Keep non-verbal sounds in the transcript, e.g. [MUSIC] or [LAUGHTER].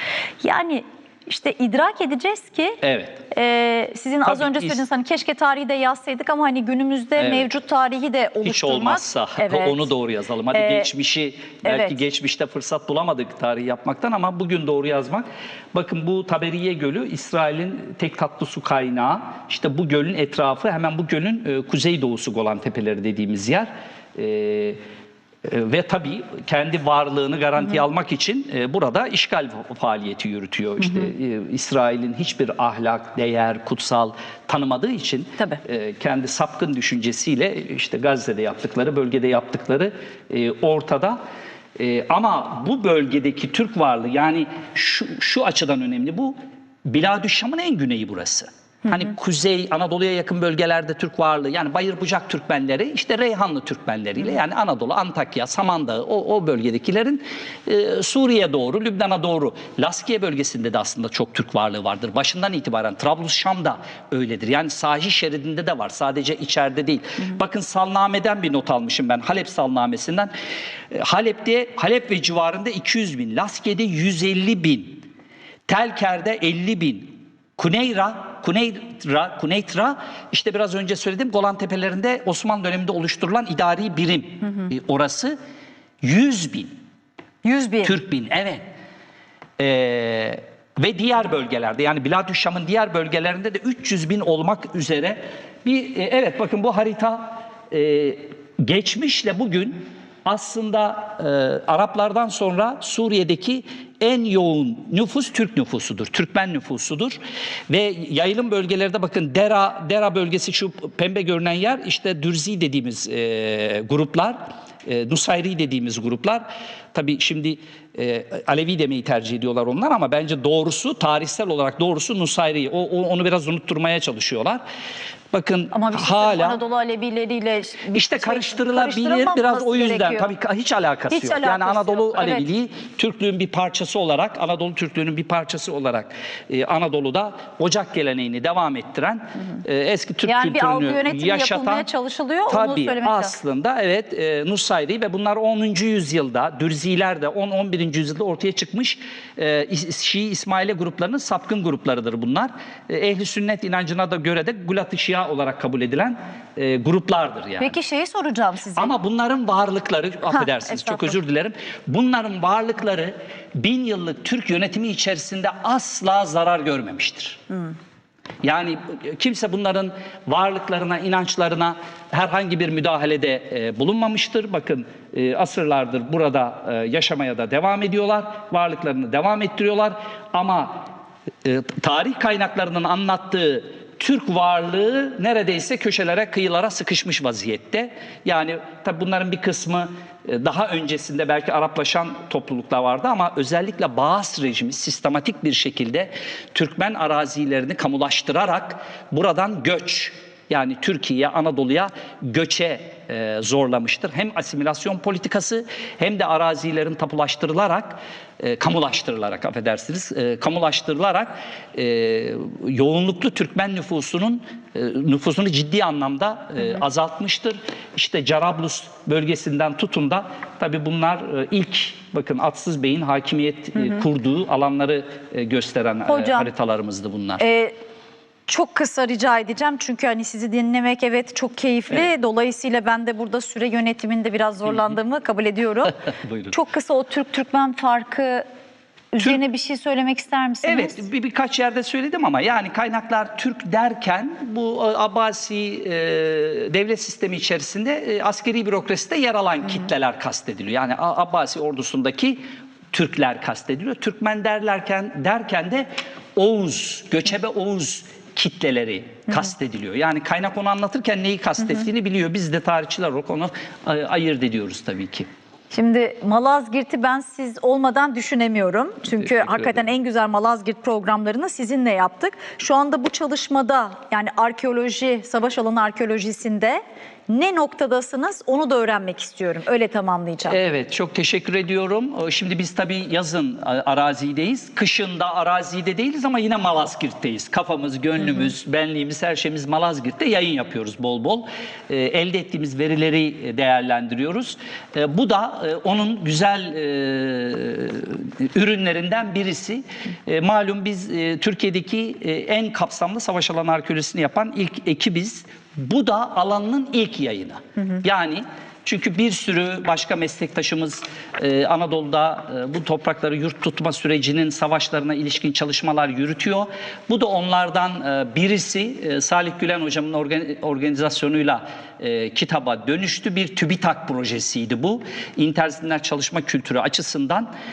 Yani işte idrak edeceğiz ki Evet. e, sizin az Tabii önce is- söylediğiniz hani keşke tarihi de yazsaydık ama hani günümüzde Evet. mevcut tarihi de oluşturmak. Hiç olmazsa Evet. onu doğru yazalım. Hadi Ee, geçmişi belki evet. geçmişte fırsat bulamadık tarih yapmaktan ama bugün doğru yazmak. Bakın bu Taberiye Gölü İsrail'in tek tatlı su kaynağı. İşte bu gölün etrafı hemen bu gölün e, kuzeydoğusu Golan Tepeleri dediğimiz yer. E, ve tabii kendi varlığını garantiye almak için e, burada işgal fa- faaliyeti yürütüyor. İşte e, İsrail'in hiçbir ahlak, değer, kutsal tanımadığı için Tabii. e, kendi sapkın düşüncesiyle işte Gazze'de yaptıkları, bölgede yaptıkları e, ortada. E, ama bu bölgedeki Türk varlığı yani şu, şu açıdan önemli bu. Biladüşşam'ın en güneyi burası. Hani kuzey Anadolu'ya yakın bölgelerde Türk varlığı yani Bayır Bucak Türkmenleri işte Reyhanlı Türkmenleriyle yani Anadolu, Antakya, Samandağ o, o bölgedekilerin e, Suriye doğru, Lübnan'a doğru Laskiye bölgesinde de aslında çok Türk varlığı vardır. Başından itibaren Trablusşam da öyledir. Yani sahil şeridinde de var sadece içeride değil. Bakın Salname'den bir not almışım ben Halep Salnamesi'nden. E, Halep'te Halep ve civarında 200 bin, Laskiye'de 150 bin, Telker'de 50 bin, Kuneyra, Kuneyra, Kuneytra işte biraz önce söyledim Golan Tepelerinde Osmanlı döneminde oluşturulan idari birim. E, orası 100 bin. 100 bin. Türk bin evet. Ee, ve diğer bölgelerde yani Biladüşşam'ın diğer bölgelerinde de 300 bin olmak üzere bir e, evet bakın bu harita e, geçmişle bugün aslında e, Araplardan sonra Suriye'deki en yoğun nüfus Türk nüfusudur. Türkmen nüfusudur. Ve yayılım bölgelerde bakın Dera Dera bölgesi şu pembe görünen yer işte Dürzi dediğimiz e, gruplar e, Nusayri dediğimiz gruplar. Tabii şimdi e, Alevi demeyi tercih ediyorlar onlar ama bence doğrusu tarihsel olarak doğrusu Nusayri. O, o- onu biraz unutturmaya çalışıyorlar. Bakın Ama bir şey hala Anadolu Alevileriyle bir işte şey- karıştırılabilir biraz o yüzden gerekiyor. tabii hiç alakası Hiç yok. yani alakası Anadolu yok, evet. Aleviliği Türklüğün bir parçası olarak Anadolu Türklüğünün bir parçası olarak e, Anadolu'da ocak geleneğini devam ettiren e, eski Türk Yani kültürünü yaşatan çalışılıyor, onu tabii söylemek lazım. aslında evet e, Nusayri ve bunlar 10. yüzyılda Dürziler de 10 11. yüzyılda ortaya çıkmış e, Şii İsmaili gruplarının sapkın gruplarıdır bunlar. E, Ehli sünnet inancına da göre de Gulat-ı Şia olarak kabul edilen e, gruplardır yani. Peki şeyi soracağım size. Ama bunların varlıkları, affedersiniz çok özür dilerim. Bunların varlıkları bin yıllık Türk yönetimi içerisinde asla zarar görmemiştir. Yani kimse bunların varlıklarına, inançlarına herhangi bir müdahalede e, bulunmamıştır. Bakın e, asırlardır burada e, yaşamaya da devam ediyorlar. Varlıklarını devam ettiriyorlar. Ama e, tarih kaynaklarının anlattığı Türk varlığı neredeyse köşelere, kıyılara sıkışmış vaziyette. Yani tabi bunların bir kısmı e, daha öncesinde belki Araplaşan topluluklar vardı ama özellikle Bağız rejimi sistematik bir şekilde Türkmen arazilerini kamulaştırarak buradan göç yani Türkiye, Anadolu'ya göçe e, zorlamıştır. Hem asimilasyon politikası hem de arazilerin tapulaştırılarak, e, kamulaştırılarak affedersiniz, e, kamulaştırılarak e, yoğunluklu Türkmen nüfusunun e, nüfusunu ciddi anlamda e, azaltmıştır. İşte Carablus bölgesinden tutun da tabii bunlar e, ilk bakın Atsız Bey'in hakimiyet e, kurduğu alanları e, gösteren e, Hocam, haritalarımızdı bunlar. Ee, çok kısa rica edeceğim çünkü hani sizi dinlemek evet çok keyifli. Dolayısıyla ben de burada süre yönetiminde biraz zorlandığımı kabul ediyorum. [LAUGHS] Buyurun. Çok kısa o Türk-Türkmen farkı üzerine bir şey söylemek ister misiniz? Evet bir, birkaç yerde söyledim ama yani kaynaklar Türk derken bu e, Abbasi e, devlet sistemi içerisinde e, askeri bürokraside yer alan kitleler kastediliyor. Yani A- Abbasi ordusundaki Türkler kastediliyor. Türkmen derlerken derken de Oğuz, göçebe Oğuz kitleleri kastediliyor. Yani kaynak onu anlatırken neyi kastettiğini biliyor. Biz de tarihçiler olarak onu e, ayırt ediyoruz tabii ki. Şimdi Malazgirt'i ben siz olmadan düşünemiyorum. Çünkü Teşekkür hakikaten ederim. en güzel Malazgirt programlarını sizinle yaptık. Şu anda bu çalışmada yani arkeoloji, savaş alanı arkeolojisinde Ne noktadasınız onu da öğrenmek istiyorum. Öyle tamamlayacağım. Evet, çok teşekkür ediyorum. Ee, Şimdi biz tabii yazın a- arazideyiz. Kışın da arazide değiliz ama yine Malazgirt'teyiz. Kafamız, gönlümüz, benliğimiz, her şeyimiz Malazgirt'te. Yayın yapıyoruz bol bol. Ee, elde ettiğimiz verileri e, değerlendiriyoruz. Ee, bu da e, onun güzel e, ürünlerinden birisi. E, malum biz e, Türkiye'deki e, en kapsamlı savaş alanı arkeolojisini yapan ilk ekibiz. Bu da alanının ilk yayını. Yani çünkü bir sürü başka meslektaşımız e, Anadolu'da e, bu toprakları yurt tutma sürecinin savaşlarına ilişkin çalışmalar yürütüyor. Bu da onlardan e, birisi e, Salih Gülen hocamın organ- organizasyonuyla e, kitaba dönüştü. Bir TÜBİTAK projesiydi bu. İnterdisipliner çalışma kültürü açısından